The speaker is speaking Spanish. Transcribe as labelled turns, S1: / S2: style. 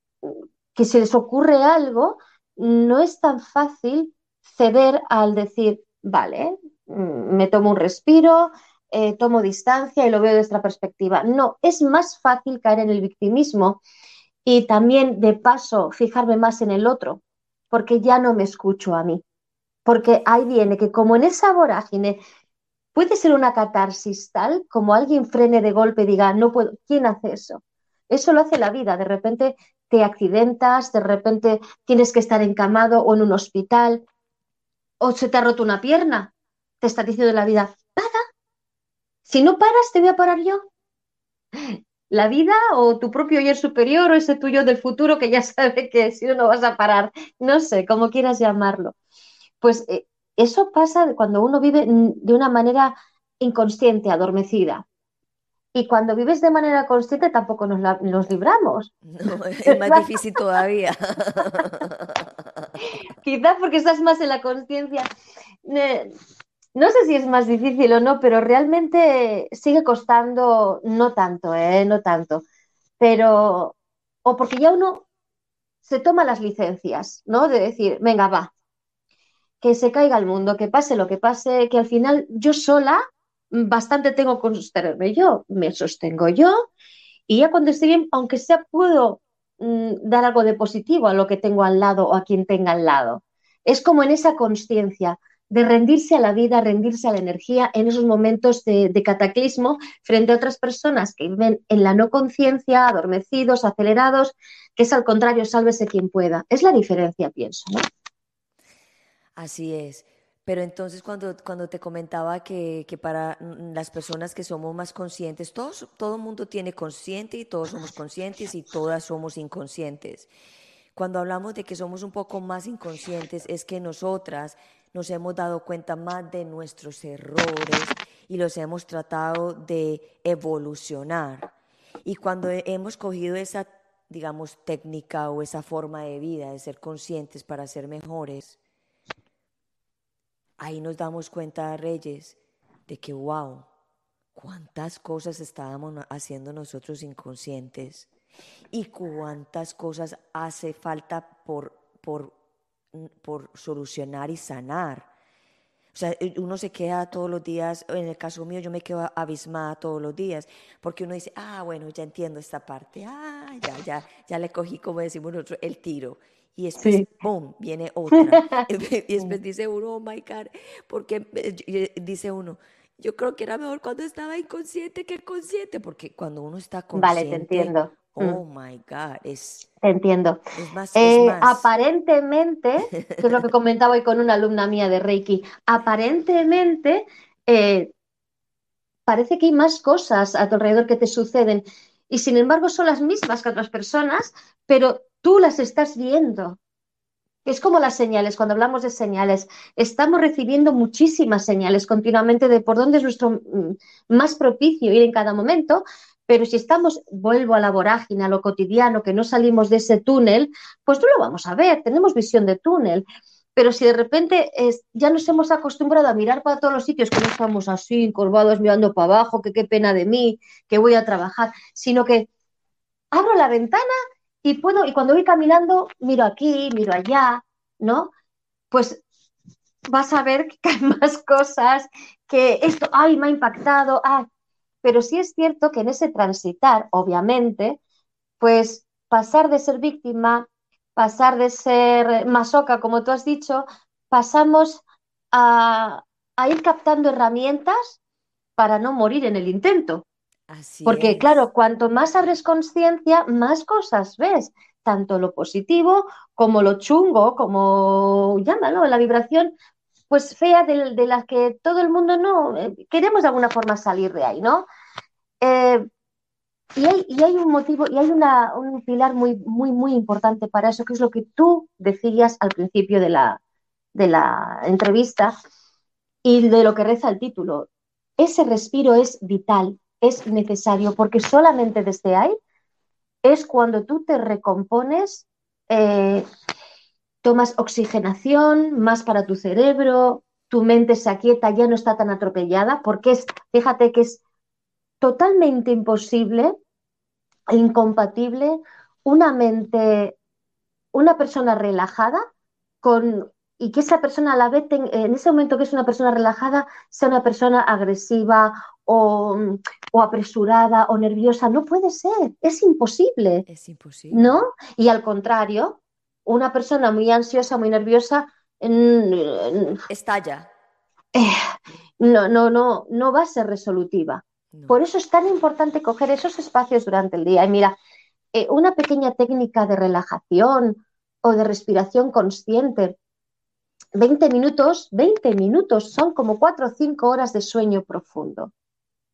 S1: que se les ocurre algo, no es tan fácil ceder al decir, vale, mm, me tomo un respiro, eh, tomo distancia y lo veo de esta perspectiva. No, es más fácil caer en el victimismo y también de paso fijarme más en el otro, porque ya no me escucho a mí. Porque ahí viene que como en esa vorágine puede ser una catarsis tal, como alguien frene de golpe y diga, no puedo, ¿quién hace eso? Eso lo hace la vida. De repente te accidentas, de repente tienes que estar encamado o en un hospital, o se te ha roto una pierna. Te está diciendo la vida, para. Si no paras, te voy a parar yo. La vida o tu propio yo superior o ese tuyo del futuro que ya sabe que si no, vas a parar. No sé, como quieras llamarlo. Pues eh, eso pasa cuando uno vive de una manera inconsciente, adormecida. Y cuando vives de manera consciente tampoco nos, libramos.
S2: No, es más difícil todavía.
S1: Quizás porque estás más en la conciencia. No sé si es más difícil o no, pero realmente sigue costando, no tanto, ¿eh? No tanto. Pero, o porque ya uno se toma las licencias, ¿no? De decir, venga, va, que se caiga el mundo, que pase lo que pase, que al final yo sola bastante tengo con sostenerme yo, me sostengo yo y ya cuando estoy bien, aunque sea, puedo mm, dar algo de positivo a lo que tengo al lado o a quien tenga al lado. Es como en esa conciencia de rendirse a la vida, rendirse a la energía en esos momentos de, de cataclismo frente a otras personas que viven en la no conciencia, adormecidos, acelerados, que es al contrario, sálvese quien pueda. Es la diferencia, pienso. ¿no?
S2: Así es. Pero entonces cuando, cuando te comentaba que, que, para las personas que somos más conscientes, todos, todo el mundo tiene consciente y todos somos conscientes y todas somos inconscientes. Cuando hablamos de que somos un poco más inconscientes es que nosotras nos hemos dado cuenta más de nuestros errores y los hemos tratado de evolucionar. Y cuando hemos cogido esa, digamos, técnica o esa forma de vida de ser conscientes para ser mejores, ahí nos damos cuenta, Reyes, de que, wow, cuántas cosas estábamos haciendo nosotros inconscientes y cuántas cosas hace falta por, por, por solucionar y sanar. O sea, eh, uno se queda todos los días, en el caso mío yo me quedo abismada todos los días, porque uno dice, ah, bueno, ya entiendo esta parte, ah, ya, ya, ya le cogí, como decimos nosotros, el tiro y después, ¡pum!, viene otra. y después dice uno, oh my God, porque eh, dice uno, yo creo que era mejor cuando estaba inconsciente que consciente, porque cuando uno está consciente.
S1: Vale, te entiendo.
S2: Oh mm. my God, es.
S1: Te entiendo. Eh, aparentemente, que es lo que comentaba hoy con una alumna mía de Reiki, aparentemente eh, parece que hay más cosas a tu alrededor que te suceden y sin embargo son las mismas que otras personas, pero tú las estás viendo. Es como las señales, cuando hablamos de señales, estamos recibiendo muchísimas señales continuamente de por dónde es nuestro mm, más propicio ir en cada momento, pero si estamos, vuelvo a la vorágine, a lo cotidiano, que no salimos de ese túnel, pues no lo vamos a ver, tenemos visión de túnel. Pero si de repente ya nos hemos acostumbrado a mirar para todos los sitios, que no estamos así, encorvados, mirando para abajo, que qué pena de mí, que voy a trabajar, sino que abro la ventana y y cuando voy caminando, miro aquí, miro allá, ¿no? Pues vas a ver que hay más cosas, que esto, ay, me ha impactado, ay. Pero sí es cierto que en ese transitar, obviamente, pues pasar de ser víctima, pasar de ser masoca, como tú has dicho, pasamos a, ir captando herramientas para no morir en el intento. Porque claro, cuanto más abres conciencia, más cosas ves, tanto lo positivo como lo chungo, como llámalo, la vibración pues fea de, de las que todo el mundo no eh, queremos de alguna forma salir de ahí, ¿no? Eh, y, hay, y, hay, un motivo y hay una, un pilar muy, muy, muy importante para eso, que es lo que tú decías al principio de la, de la entrevista y de lo que reza el título. Ese respiro es vital, es necesario, porque solamente desde ahí es cuando tú te recompones, eh, tomas oxigenación más para tu cerebro, tu mente se aquieta, ya no está tan atropellada, porque es, fíjate que es totalmente imposible e incompatible una mente, una persona relajada con y que esa persona a la vez, en ese momento que es una persona relajada, sea una persona agresiva o, o, apresurada o nerviosa. No puede ser, es imposible.
S2: Es imposible.
S1: ¿No? Y al contrario, una persona muy ansiosa, muy nerviosa.
S2: Estalla.
S1: Eh, no, no, no, no va a ser resolutiva. Por eso es tan importante coger esos espacios durante el día. Y mira, eh, una pequeña técnica de relajación o de respiración consciente. 20 minutos, 20 minutos son como 4 o 5 horas de sueño profundo.